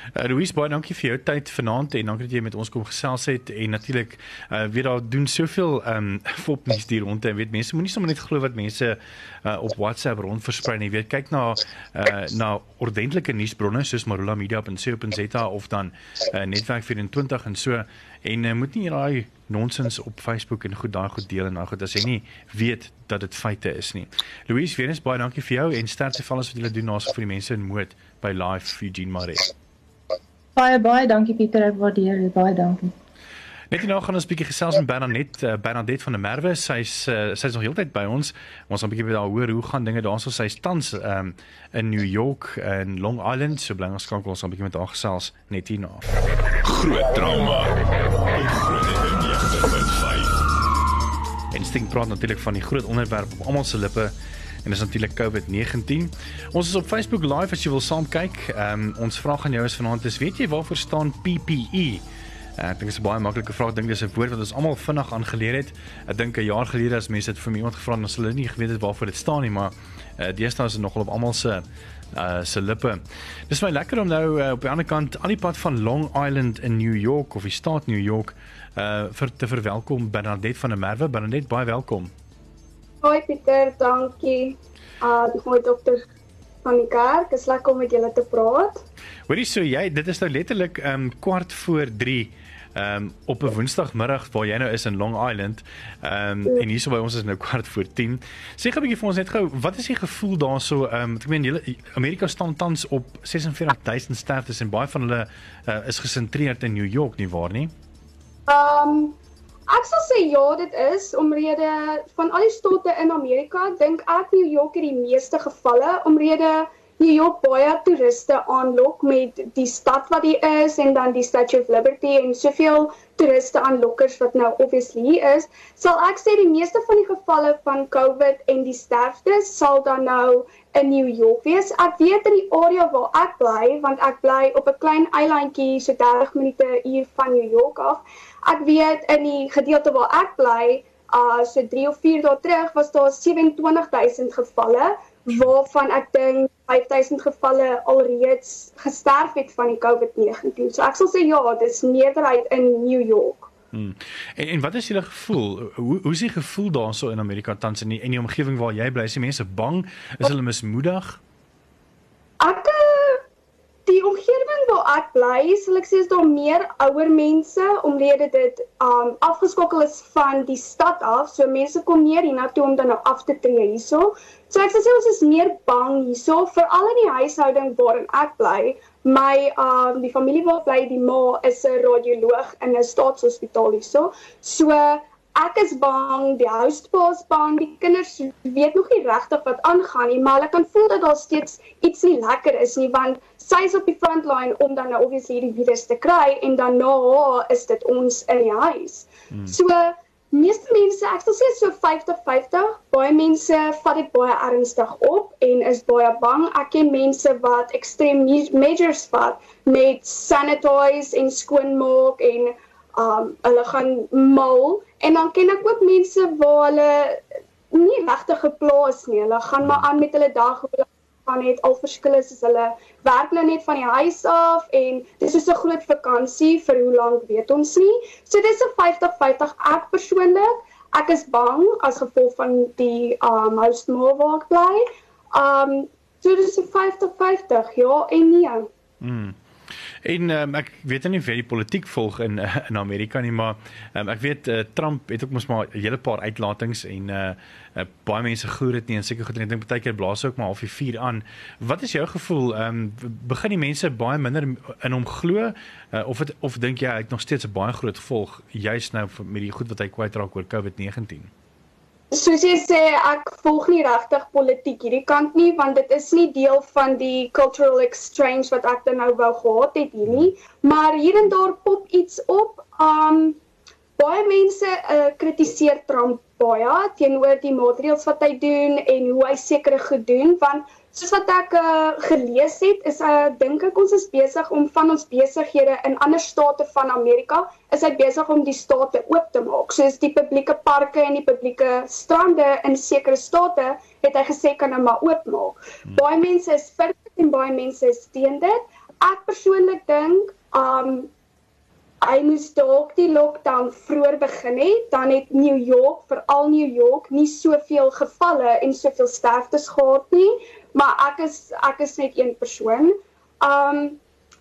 Uh, Louise baie dankie vir jou tyd vanaand en dankie dat jy met ons kom gesels het en natuurlik uh, weet daar doen soveel ehm um, fopnuus hier rond en weet mense moenie sommer net glo wat mense uh, op WhatsApp rond versprei nie. Weet kyk na uh, na ordentlike nuusbronne soos marulamedia.co.za of dan uh, netwerk 24 en so en uh, moet nie raai nonsens op Facebook en goed daai goed deel en nou goed as jy nie weet dat dit feite is nie. Louise, weer eens baie dankie vir jou en sterkte vir alles wat julle doen naas vir die mense in Moed by Life Eugene Maree. Baie baie dankie Pieter, ek waardeer dit baie dankie. Net nou gaan ons 'n bietjie gesels met Bernadette, uh, Bernadette van der Merwe. Sy's uh, sy's nog heeltyd by ons. Ons gaan 'n bietjie met haar hoor hoe gaan dinge daarso. Sy's tans um, in New York en Long Island. So bly ons skakel ons 'n bietjie met haar gesels net hierna. Groot trauma. Groot Instinct praat natuurlik van die groot onderwerp op almal se lippe en dis natuurlik COVID-19. Ons is op Facebook live as jy wil saam kyk. Ehm um, ons vraag aan jou is vanaand is weet jy waarvoor staan PPE? Uh, ek dink dit is 'n baie maklike vraag. Dink dis 'n woord wat ons almal vinnig aangeleer het. Ek dink 'n jaar gelede as mense dit vir iemand gevra het, dan sou hulle nie geweet het waarvoor dit staan nie, maar uh, deesdae is dit nogal op almal se uh se lippe. Dis my lekker om nou uh, op die ander kant aan die pad van Long Island in New York of die staat New York uh vir te verwelkom Bernadette van der Merwe. Bernadette, baie welkom. Hoi Pieter, dankie. Uh ek moet dokter van die kerk, is lekker om met julle te praat. Hoorie so jy, dit is nou letterlik um kwart voor 3 um op 'n woensdagmiddag waar jy nou is in Long Island. Um ja. en hierso by ons is nou kwart voor 10. Sê gou 'n bietjie vir ons net gou, wat is die gevoel daarso? Um ek meen julle Amerika staan tans op 46000 sterftes en baie van hulle uh, is gesentreerd in New York nie waar nie? Um ek sal sê ja, dit is omrede van al die state in Amerika, dink ek New York het die meeste gevalle omrede New York baie toeriste aanlok met die stad wat hier is en dan die Statue of Liberty en soveel toeriste aanlokkers wat nou obviously hier is, sal ek sê die meeste van die gevalle van COVID en die sterftes sal dan nou in New York wees. Ek weet in die area waar ek bly, want ek bly op 'n klein eilandjie so 30 minute uur van New York af. Ek weet in die gedeelte waar ek bly, uh so 3 of 4 dae terug was daar 27000 gevalle waarvan ek dink 5000 gevalle alreeds gesterf het van die COVID-19. So ek sal sê ja, dis meerderheid in New York. Hmm. En en wat is julle gevoel? Hoe hoe is die gevoel daarso in Amerika tans in die, in die omgewing waar jy bly? Is die mense bang? Is hulle mismoedig? Ek eh, die omgewing waar ek bly, sal ek sê is daar meer ouer mense omrede dit um afgeskokkel is van die stad af. So mense kom meer hiernatoe om dan nou af te tree hierso. So ek sê ons is meer bang hierso veral in die huishouding waarin ek bly my um die familie waar bly die ma is 'n radioloog in 'n staatshospitaal hierso. So ek is bang, die housepa's bang, die kinders weet nog nie regtig wat aangaan nie, maar hulle kan voel dat daar steeds iets nie lekker is nie want sy is op die frontline om dan nou obviously hierdie virus te kry en dan na haar is dit ons in die huis. Hmm. So meeste mense, ek sal sê so 50-50, baie mense vat dit baie ernstig op en is baie bang. Ek ken mense wat extreme measures vat met sanitize en skoonmaak en um hulle gaan mal en dan ken ek ook mense waar hulle nie regtig geplaas nie. Hulle gaan maar aan met hulle dag, hulle gaan net al verskil is as hulle werk nou net van die huis af en dis is 'n groot vakansie vir hoe lank weet ons nie. So dis 'n 50-50 ek persoonlik. Ek is bang as gevolg van die um house move waar ek bly. Um so dis 'n 50-50 ja en nee. Mm. En um, ek weet nie of jy die politiek volg in uh, in Amerika nie, maar um, ek weet uh, Trump het ook mos maar 'n hele paar uitlatings en uh, uh baie mense glo dit nie en seker goed en ek dink baie keer blaas ook maar half die vuur aan. Wat is jou gevoel? Ehm um, begin die mense baie minder in hom glo uh, of het, of dink jy hy het nog steeds 'n baie groot gevolg juis nou met die goed wat hy kwyt raak oor COVID-19? Soos jy sê ek volg nie regtig politiek hierdie kant nie want dit is nie deel van die cultural exchange wat ek dan nou wou gehad het hier nie. Maar hier en daar pop iets op. Um baie mense uh, kritiseer Trump baie teenoor die maatreëls wat hy doen en hoe hy sekere goed doen want soos wat ek uh, gelees het is uh, dink ek ons is besig om van ons besighede in ander state van Amerika is hy besig om die state oop te maak soos die publieke parke en die publieke strande in sekere state het hy gesê kan nou maar oopmaak. Hmm. Baie mense is vir dit en baie mense is teen dit. Ek persoonlik dink um hy moes dalk die lockdown vroeër begin het, dan het New York, veral New York, nie soveel gevalle en soveel sterftes gehad nie maar ek is ek is net een persoon. Um